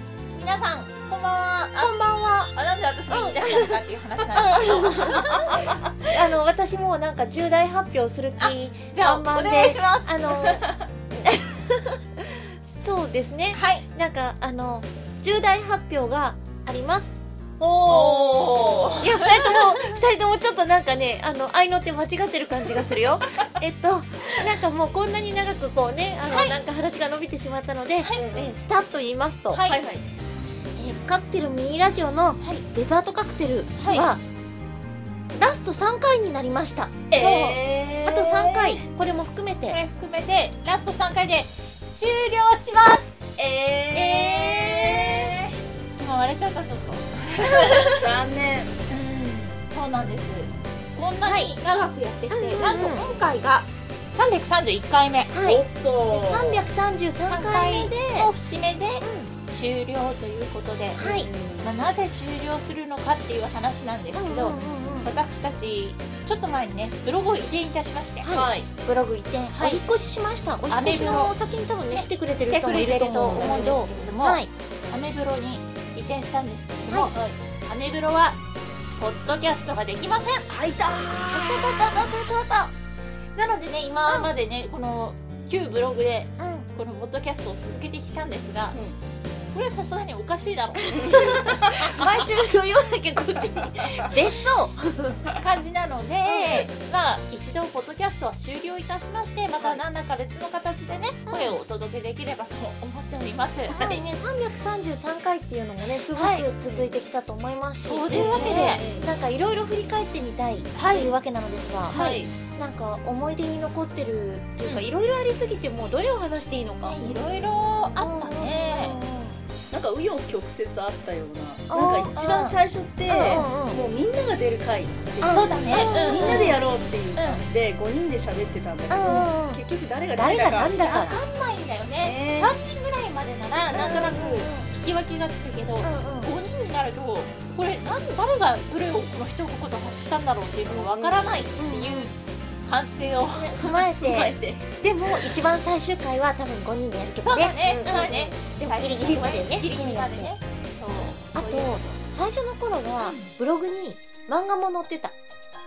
皆さんこんばんはこんばんはああなんで私が言い出したのかっていう話なんですけどあの私もなんか重大発表する気じゃあこおんばんで願いしますあ のそうですねはいなんかあの重大発表がありますおいや二人とも二人ともちょっとなんかねあの愛の手間違ってる感じがす るよえっとなんかもうこんなに長くこうねあの、はいなんか話が伸びてしまったので、はいえースタッと言いますと、はいえーカクテルミニラジオのはいデザートカクテルは、はいラスト3回になりましたえあと3回これも含めて、これ含めてラスト3回で終了しますえー、今割れちゃったちょっと残念そうなんですこんなに長くやってきて、はいうんうんうんなんと今回が331回目はいおっと333回目で、の節目で終了ということで、はい、まあ、なぜ終了するのかっていう話なんですけど、うんうんうん私たちちょっと前にねブログを移転いたしまして、はいはいブログ移転、はいお引っ越ししましたお引っ越しの先に多分ねね来てくれて来るて人くもれいてるるとと思うん思うんでですけれども、はい、アメブロに移転したんですけれども、はいアメブロはポッドキャストができませんはいたーなのでね今までねこの旧ブログでうこんのポッドキャストを続けてきたんですが、これはさすがにおかしいだろ う毎週土曜だけこっちに 別荘感じなので、まあ一度ポッドキャストは終了いたしましてまた何らか別の形でね、うん声をお届けできればと思っております、やっぱりね333回っていうのもねすごくはい続いてきたと思いますし、そうとですねいうわけでなんかいろいろ振り返ってみたいとはいいうわけなのですが、はいなんか思い出に残ってるっていうかうんいろいろありすぎてもうどれを話していいのか、ねいろいろあったね、なんか紆余曲折あったようなあーなんか一番最初ってうんうんもうみんなが出る回っていううんそうだね、うんみんなでやろうっていう感じで5人で喋ってたんだけどうんうん結局誰が誰が誰だかなんだわかかんないんだよねね3人ぐらいまでならなんとなく聞き分けがつくけど、うんうん5人になるとこれなん誰がどれをこの一言をしたんだろうっていうのがわからないっていう反省を 踏まえ踏まえてでても一番最終回は多分5人でやるけそどうねだね、そうだね、でもギリギリまでねギリギリまでねそうあと最初の頃はうんブログに漫画も載ってた